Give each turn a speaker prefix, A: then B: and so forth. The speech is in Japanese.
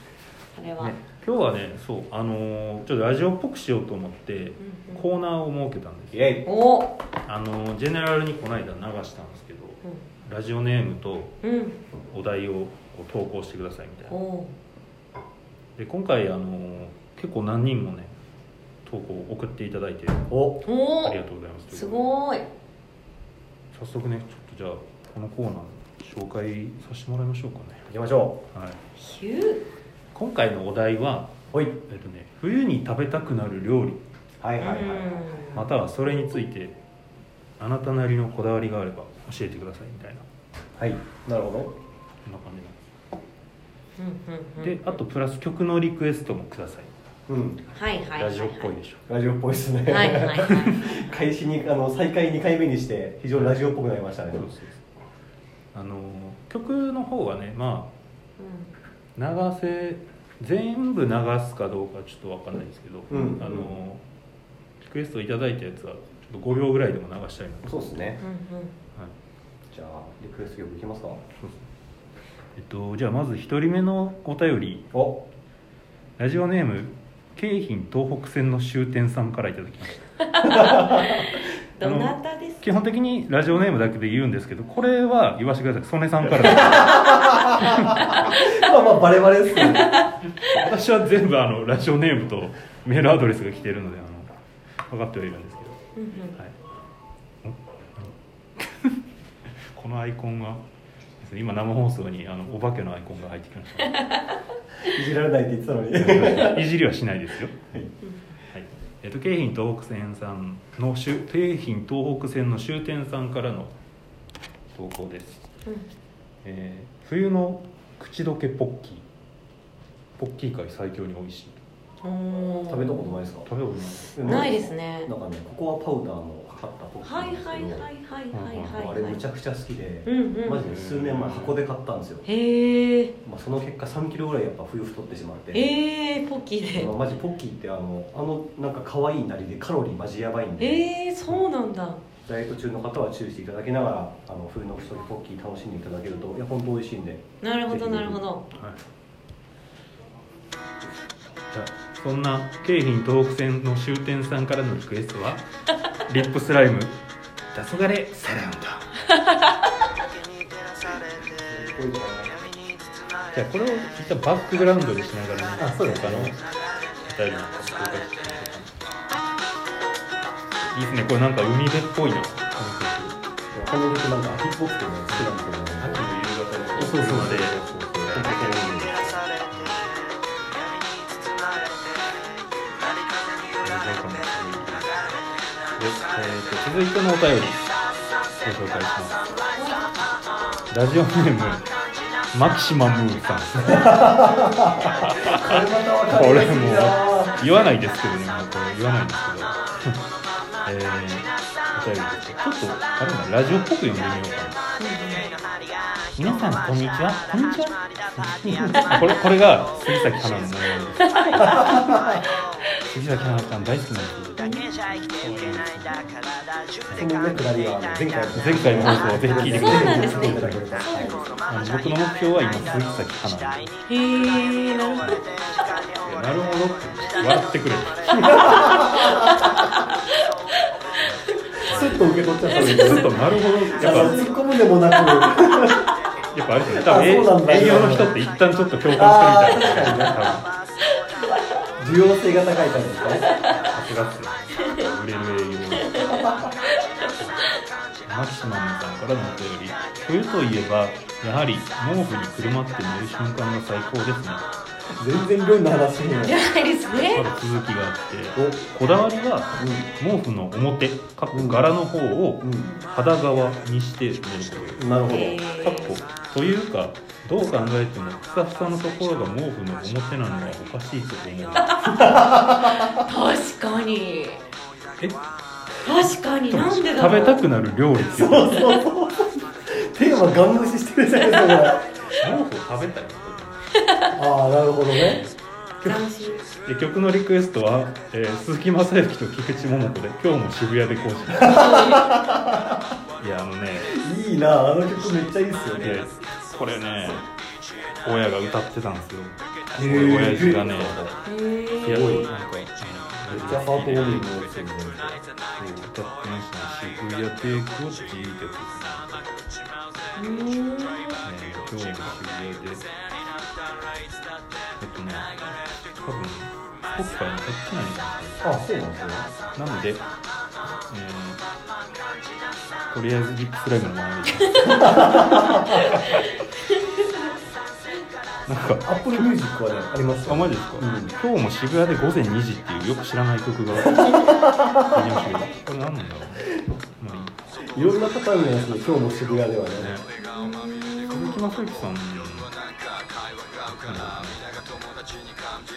A: それは、
B: ね、今日はねそうあのーちょっとラジオっぽくしようと思って
A: うんうん
B: コーナーを設けたんです
C: イ
B: よ
C: ェイ
A: おー
B: あのージェネラルにこの間流したんですけどラジオネームと
A: うん、うん、
B: お題をこう投稿してくださいみたいな
A: おー
B: で今回あのー結構何人もね投稿を送っていただいてあ
C: お
A: お
B: りが
A: ー
B: とうございます
A: す
B: い
A: ごーい
B: 早速ねちょっとじゃあこのコーナー紹介させてもらいましょうかね、
C: 行きましょ
B: はい、
A: ヒュー
B: 今回のお題は、
C: うはい
B: えっとね、冬に食べたくなる料理
C: はいはいはい、
A: うん
B: またはそれについてあなたなりのこだわりがあれば教えてくださいみたいな
C: はいなるほ
B: そんな感じなん
A: うんうんうん
B: です、であとプラス曲のリクエストもください、
C: どうん
A: はいはいはい、はい、
B: ラジオっぽいでしょ
C: ラジオっぽいですね、
A: はいはいはい
C: 開始にあの再開2回目にして非常にラジオっぽくなりましたね
B: そうそうそうあの曲の方はねまあ流せ全部流すかどうかちょっとわかんないですけど、
C: うん
B: あのリクエストいただいたやつはちょっと5秒ぐらいでも流したいな
C: そうですね
A: うんうんう
B: はい
A: ん
C: じゃあリクエスト曲いきますか
B: えっと、じゃあまず1人目のお便り
C: お
B: ラジオネーム京浜東北線の終点さんからいただきました
A: どなたですか
B: 基本的にラジオネームだけで言うんですけどこれは言わせてください曽根さん から
C: まあまあバレバレですけどね
B: 私は全部あのラジオネームとメールアドレスが来ているのであの分かってはいるんですけど、
A: うんうん
B: はい、おなんかこのアイコンは今生放送にあのお化けのアイコンが入ってきました
C: いじられないって言ってたのに
B: いじりはしないですよ。
C: はい
B: はい。えっと京浜東北線さんの終京浜東北線の終点さんからの投稿です。えー冬の口どけポッキー。ポッキー界最強に美味しい。
A: うんおー
C: 食べたことないですか
B: 食べたことないです。
A: ないですね
C: なんかねココアパウダーのかかったポッキー
A: は
C: ないんですけど
A: はいはいはいはいはい
C: あ
A: はい
C: れむちゃくちゃ好きで、
A: うんうん
C: マジで数年前箱で買ったんですよ、
A: へえ
C: まあ、その結果3キロぐらいやっぱ冬太ってしまって、
A: えー、ポッキー
C: ま
A: で
C: あマジポッキーってあのあのなんか可愛いなりでカロリーマジやばいんで、
A: えー、そうなんだ
C: ダイエット中の方は注意していただきながらあの冬のストリポッキー楽しんでいただけるといや本当美味しいんで
A: なるほど
C: ぜひ
A: なるほど
B: はいじゃあそんな京浜東北線の終点さんからのリクエスト はリップスライム「黄昏サラウンド」じゃあこれを一旦バックグラウンドにしながらね
C: あそうです
B: 他のお便りの紹介していいですねこれなんか海辺っぽいなこの曲
C: この曲なんか秋っぽくてね好きなんですけどね
B: 秋の夕方の
C: そうそうそう
B: でで、えーと続いてのお便りご紹介しますラジオネームマキシマムーさん
C: これまた分
B: これ
C: かりやす
B: も
C: いうなあ
B: 言わないですけどね、もうこれ言わないんですけど、えー、お便りですけどちょっとあれだなラジオっぽく読んでみようかな皆さんこんにちはこんにちは これこれが杉咲花のものです杉咲花さん大好きなんです
C: そのね下りはあの前回の
B: 前回の放送をぜひ聞いてください
A: そうなんですね
C: いただけると
A: そうで
B: あ
A: す
B: の僕の目標は今鈴木咲花な
A: へえなるほど
B: なるほど笑ってく れ
C: スッと受け取っちゃった
B: ちょっとなるほどやっぱ
C: 突っ込むでもなく
B: やっぱあれですよ多分
C: あそうなんだ
B: 営営業の人って一旦ちょっと共感するみたいな
C: 需要性が高いタイプですね
B: さすがっすよ売れる営業マキシマムさんからのお便り冬といえばやはり毛布にくるまって寝る瞬間が最高ですね
C: 全然ルンの話に
A: じゃないですね
B: まだ続きがあって
C: お
B: こだわりは毛布の表かっこ柄の方を
C: うん
B: 肌側にして寝ることです
C: うんなるほど
A: へ
B: かっこというかどう考えてもふさふさのところが毛布の表なのはおかしいと思う
A: 確かに
B: え
A: 確かになんでだ
B: 食
A: ろ
B: べ
A: う
B: たくなる料理っていうか
C: テーマガン無視してるじゃないですかこれ
B: 毛布を食べたい
C: ああなるほどね
A: 斬新
B: で曲のリクエストは、えー鈴木雅之と菊池桃子で「今日も渋谷で行進」 いやあのね
C: いいなあの曲めっちゃいいっすよね
B: でこれね親が歌ってたんですよ
C: へー
B: 親父がね
A: へ
B: いやなん
A: え
B: かめっ
C: めっちゃハートウォーミングのやつよね
B: 歌ってましたね渋谷で行進ってやつですね
A: うん
B: えー、今日の渋谷でえっとね多分 Spotify に入ってないんだ
C: あそうなんですね
B: けどなので、えー、とりあえずリップスライムのままでなんか
C: アップルミュージックはねありました
B: あ
C: よ
B: マジですか、
C: うん
B: 今日も渋谷で午前2時っていうよく知らない曲がありましたけどこれ何なんだろうまあいい
C: いろんな方のやつで今日も渋谷では
B: ね
C: ね
B: 鈴木雅之さん
A: 鈴木雅之っ